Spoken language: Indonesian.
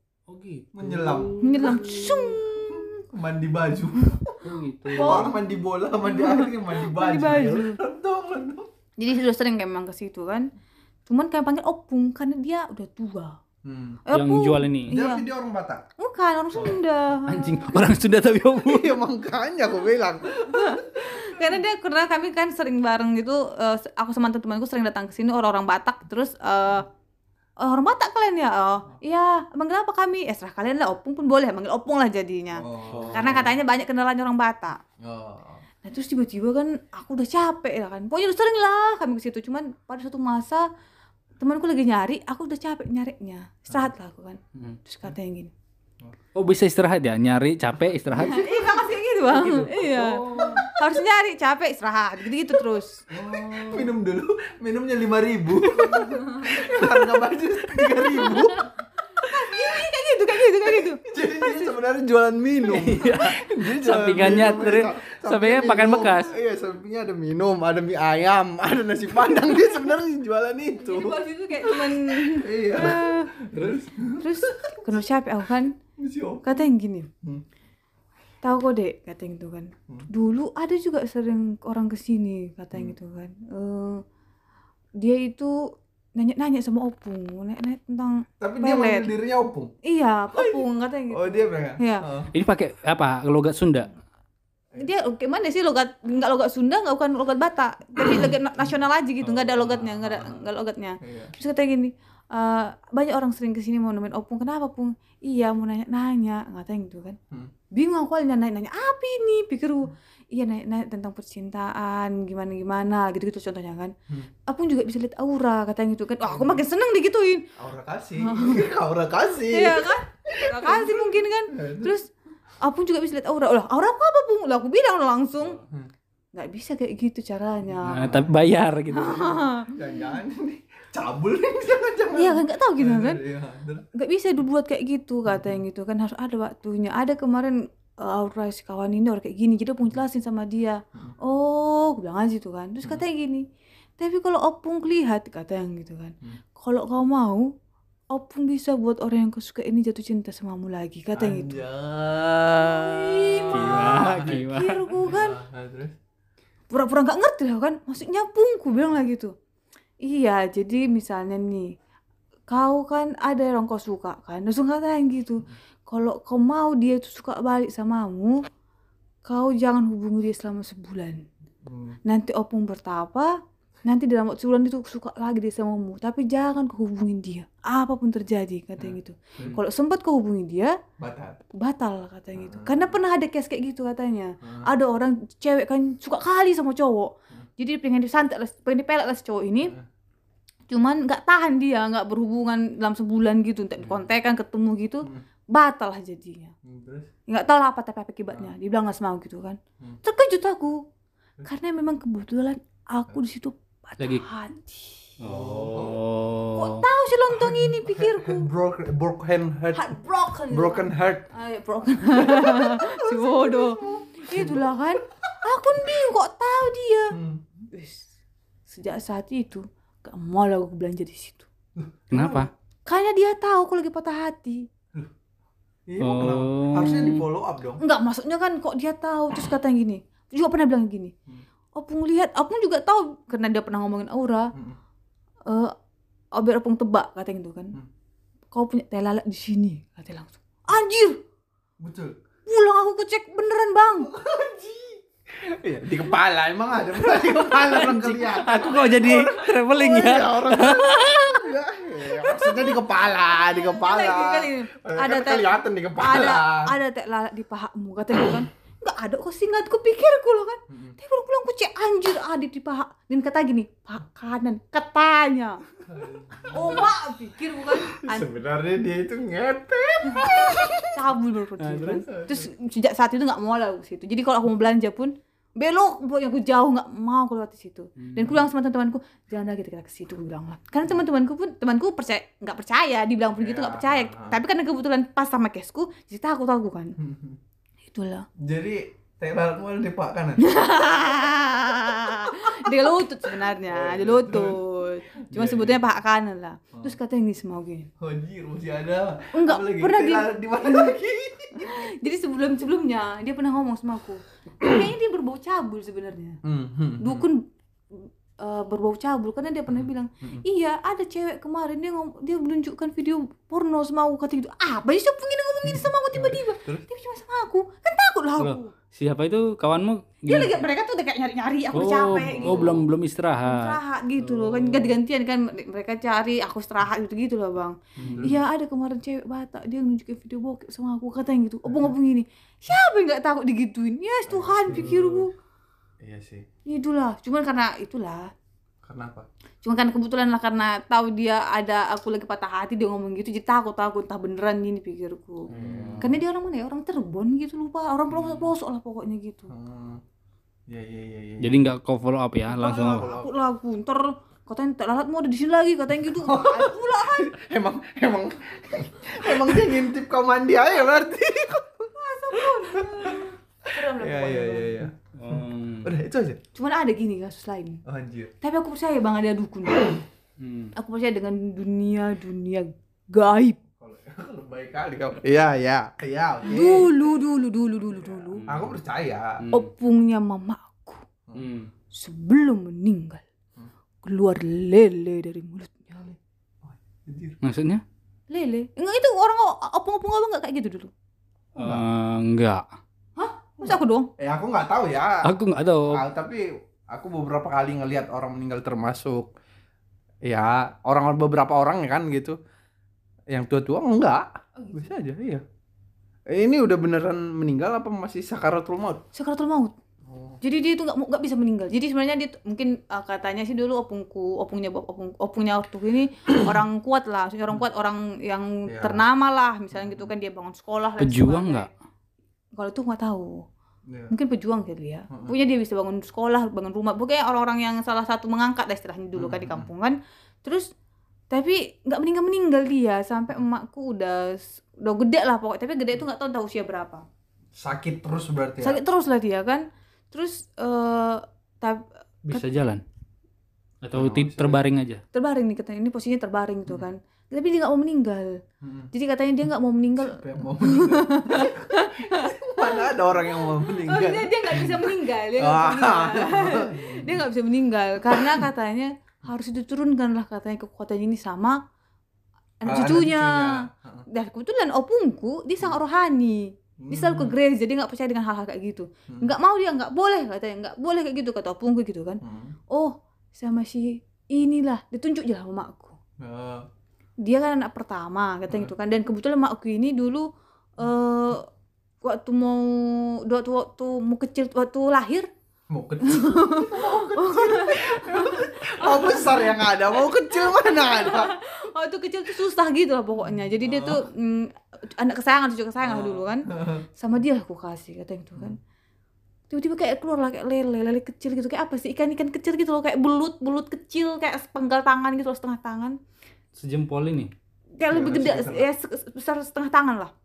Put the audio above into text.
Oh gitu. menyelam nyelam sung mandi baju Oh gitu. orang mandi bola mandi air mandi baju Mandi baju. Rentung, rentung. jadi sudah sering kayak memang ke situ kan cuman kami panggil opung karena dia udah tua Hmm. Eh, Yang Opung. jual ini. Dia- Iya. Tapi dia orang Batak. bukan orang Sunda Anjing, orang Sunda tapi opo. Iya makanya aku bilang. karena dia karena kami kan sering bareng gitu eh, aku sama teman-temanku sering datang ke sini orang-orang Batak terus eh "Oh, orang Batak kalian ya oh iya manggil apa kami eh serah kalian lah opung pun boleh manggil opung lah jadinya Oh. Ya. karena katanya banyak kenalan orang Batak Oh. nah terus tiba-tiba kan aku udah capek lah kan pokoknya udah sering lah kami ke situ cuman pada suatu masa temanku lagi nyari aku udah capek nyarinya istirahat lah aku kan Hmm. terus katanya gini Oh bisa istirahat ya, nyari capek istirahat. Iya nggak kayak gitu bang Iya Harus nyari capek istirahat gitu-gitu terus Minum dulu, minumnya lima ribu. Harga baju tiga ribu. Kayak gitu kayak gitu kayak gitu Jadi dia sebenarnya jualan minum. Dia jualan Sampingannya minum, ter- ya. sampingnya pakaian minum. bekas. Iya, sampingnya ada minum, ada mie ayam, ada nasi padang. Dia sebenarnya jualan itu. Jadi bos itu kayak cuman Iya. eh, Terus Terus Kenal capek aku kan siapa? Kata yang gini Hmm. Tahu kok dek Kata yang gitu kan Dulu ada juga sering orang kesini Kata Hmm. yang gitu kan Eh, Dia itu Nanya-nanya sama opung Nanya-nanya tentang Tapi dia Pelet. manggil dirinya opung. Iya opung Kata yang gitu Oh, dia mereka. Iya. Oh. Ini pakai apa? Logat Sunda. dia gimana sih logat nggak logat Sunda nggak bukan logat Batak tapi logat na- nasional aja gitu nggak ada logatnya nggak ada nggak logatnya Iya. terus katanya gini "Eh, banyak orang sering kesini mau nemuin opung kenapa pung iya mau nanya nanya katanya gitu kan Hmm. bingung aku nanya nanya, nanya apa ini pikirku iya nanya, nanya tentang percintaan gimana gimana gitu gitu contohnya kan opung juga bisa lihat aura katanya gitu kan Wah, aku makin seneng digituin Aura kasih. Aura kasih. Iya. iya kan Terima kasih mungkin kan terus Apung juga bisa lihat aura. Lah, aura aku apa, Pung? Lah, aku bilang langsung. Hmm. Nggak bisa kayak gitu caranya. Nah, tapi bayar gitu. Jangan-jangan nih, cabul nih jangan-jangan. Iya kan, nggak tahu gitu kan. Iya, bener. nggak bisa dibuat kayak gitu kata yang gitu kan harus ada waktunya ada kemarin uh, aura si kawan ini orang kayak gini jadi opung jelasin sama dia oh gue bilang aja tuh kan terus katanya gini tapi kalau opung lihat kata yang gitu kan Hmm. kalau kau mau opung bisa buat orang yang kau suka ini jatuh cinta samamu lagi kata yang gitu Anjay. Gila, gila. pikirku kan Nah, terus? pura-pura nggak ngerti lah kan maksudnya pung ku bilang lagi tuh iya jadi misalnya nih kau kan ada yang kau suka kan langsung katain gitu kalau kau mau dia tuh suka balik samamu kau jangan hubungi dia selama sebulan Hmm. nanti opung bertapa nanti dalam waktu sebulan itu suka lagi dia samamu tapi jangan kau hubungin dia apapun terjadi katanya gitu Hmm. kalau sempat kau hubungi dia Batat. batal katanya gitu Hmm. karena pernah ada case kayak gitu katanya Hmm. ada orang cewek kan suka kali sama cowok Hmm. jadi dia pengen disantet lah pengen dipelek lah si cowok ini Hmm. cuman nggak tahan dia nggak berhubungan dalam sebulan gitu entek Hmm. dikontekan ketemu gitu Hmm. batal lah jadinya Terus? nggak tahu lah apa tapi apa akibatnya dia bilang nggak semau gitu kan Hmm. terkejut aku karena memang kebetulan aku di situ patah Lagi- hati kok Oh. tahu si lontong ini pikirku Broken, broken heart. heartbroken gitu Broken heart. Ay, broken. Oh. si bodoh. Itulah kan. Aku bingung kok tahu dia. Hmm. Wis, Sejak saat itu gak mau lah aku belanja di situ. Kenapa? Karena dia tahu aku lagi patah hati. Iya, kenapa? Oh. Harusnya di follow up dong. Enggak maksudnya kan kok dia tahu terus katanya gini. Juga pernah bilang gini. Opung lihat, Opung juga tahu karena dia pernah ngomongin Aura. Hmm. Eh, oh, biar Opung tebak katanya gitu kan. Hmm. Kau punya telalat di sini katanya langsung. Anjir, Betul. pulang aku kecek beneran bang. Iya, di kepala emang ada bukan di kepala orang kelihatan. Aku kok jadi traveling Oh, ya? iya, orang. Ya, iya, maksudnya di kepala, di kepala. Lagi kan ini. Eh, Ada kan tel- kelihatan di kepala. ada ada teh lalat di pahamu katanya gitu kan nggak ada kok singkat ku pikirku loh kan tapi pulang pulang ku cek anjir ada di paha dan kata gini paha kanan katanya oh kan. mak pikir bukan An- Sebenarnya dia itu ngetet. cabul baru Nah, Ah, pergi kan. terus? terus sejak saat itu nggak mau lah aku situ jadi kalau aku mau belanja pun belok pokoknya aku jauh nggak mau aku lewat di situ dan Hmm. aku bilang sama teman-temanku jangan lagi kita ke situ aku bilang lah karena teman-temanku pun temanku percaya nggak percaya dibilang pun gitu nggak Ya, percaya ah. tapi karena kebetulan pas sama kesku jadi takut aku kan itulah Jadi telan mau di pak kanan. di lutut sebenarnya di lutut Oh, gitu. Iya, cuma Oh. sebutnya paha kanan lah terus katanya ini semau gini Hojir masih ada. Apa Enggak, lagi? pernah Teh di- lalat di mana lagi? jadi sebelum sebelumnya dia pernah ngomong sama aku kayaknya dia berbau cabul sebenarnya Mhm. Hmm. dukun kan, eh, berbau cabul karena dia pernah bilang Hmm. iya ada cewek kemarin dia ngom- dia menunjukkan video porno sama aku kata gitu ah banyak sih pengen ngomongin sama aku tiba-tiba Terus? dia cuma sama aku kan takut lah aku Loh, siapa itu kawanmu? dia Gimana? lagi mereka tuh udah kayak nyari-nyari aku udah Oh, capek gitu oh belum belum istirahat. istirahat gitu loh kan ganti-gantian kan mereka cari aku istirahat gitu gitu loh bang Hmm, iya ada kemarin cewek batak dia nunjukin video bokep sama aku katanya gitu obong-obong ini siapa yang nggak takut digituin ya yes, Tuhan pikirku Ya Iya sih. itulah cuman karena itulah Kenapa? cuman kan kebetulan lah karena tahu dia ada aku lagi patah hati dia ngomong gitu jadi takut takut entah beneran ini pikirku Hmm. karena dia orang mana ya orang Cirebon gitu lupa orang pelosok pelosok lah pokoknya gitu Hmm. Ya ya ya ya. Jadi nggak kau follow up ya langsung. Takut lah aku ntar katanya tak lalat mau ada di sini lagi katanya gitu aku lah emang emang emang dia ngintip kau mandi aja berarti. Serem lah Iya pokoknya, iya Bang. iya iya. Hmm. Udah itu aja. Cuman ada gini kasus lain. Oh, anjir. Tapi aku percaya bang ada dukun. Hmm. aku percaya dengan dunia dunia gaib. Kalau- Kalau baik kali kau. Iya iya. Iya oke. Dulu dulu dulu dulu dulu. Aku percaya. Oh. Opungnya mamaku Hmm. sebelum meninggal Hmm. keluar lele dari mulutnya. Anjir. Maksudnya? Lele? Enggak itu orang opung-opung apa enggak kayak gitu dulu? Eh, enggak. Masa aku doang? Eh aku nggak tahu ya. Aku nggak tahu. Ah, tapi aku beberapa kali ngelihat orang meninggal termasuk ya orang beberapa orang ya kan gitu. Yang tua-tua enggak. Oh, gitu? Bisa aja iya. Eh, Ini udah beneran meninggal apa masih sakaratul maut? Sakaratul maut. Oh. Jadi dia itu nggak mau- nggak bisa meninggal. Jadi sebenarnya dia tuh- mungkin uh, katanya sih dulu opungku, opungnya bap- opung, opungnya ortu ini orang kuat lah, maksudnya orang kuat, orang yang Iya. ternama lah, misalnya gitu kan dia bangun sekolah. dan Pejuang sebagainya. nggak? Kalau itu nggak tahu, Iya. mungkin pejuang kali ya. Mm-mm. Punya dia bisa bangun sekolah, bangun rumah. Pokoknya orang-orang yang salah satu mengangkat lah istilahnya dulu kan di Mm-mm. kampung kan. Terus tapi nggak meninggal meninggal dia sampai emakku udah udah gede lah pokoknya. Tapi gede itu nggak tahu entah usia berapa Sakit terus berarti ya. sakit terus lah dia kan terus eh tab- Bisa jalan? Atau Oh, ti- bisa. terbaring aja? terbaring nih katanya ini posisinya terbaring Iya. tuh kan tapi dia nggak mau meninggal Hmm. jadi katanya dia nggak mau meninggal Siapa yang mau meninggal? Mana ada orang yang mau meninggal? Oh, dia dia nggak bisa meninggal dia nggak bisa Ah. meninggal. dia nggak bisa meninggal karena katanya harus diturunkan lah katanya kekuatan ini sama anak cucunya Ah, cucunya. dan kebetulan opungku dia sangat rohani dia selalu ke gereja dia nggak percaya dengan hal-hal kayak gitu Hmm. nggak mau dia nggak boleh katanya nggak boleh kayak gitu kata opungku gitu kan Hmm. oh sama si inilah ditunjuk aja lah sama makku Eh, dia kan anak pertama katanya gitu kan dan kebetulan makku ini dulu eh waktu mau waktu waktu mau kecil waktu lahir mau kecil mau kecil mau besar yang ada mau kecil mana ada waktu kecil tuh susah gitu lah pokoknya jadi dia tuh mm, anak kesayangan cucu kesayangan Ah. dulu kan sama dia lah aku kasih katanya gitu kan tiba-tiba kayak keluar lah kayak lele lele kecil gitu kayak apa sih ikan-ikan kecil gitu loh kayak belut belut kecil kayak sepenggal tangan gitu loh setengah tangan Sejempol ini. kayak Iya, lebih masih gede besar lah. ya se- sebesar setengah tangan lah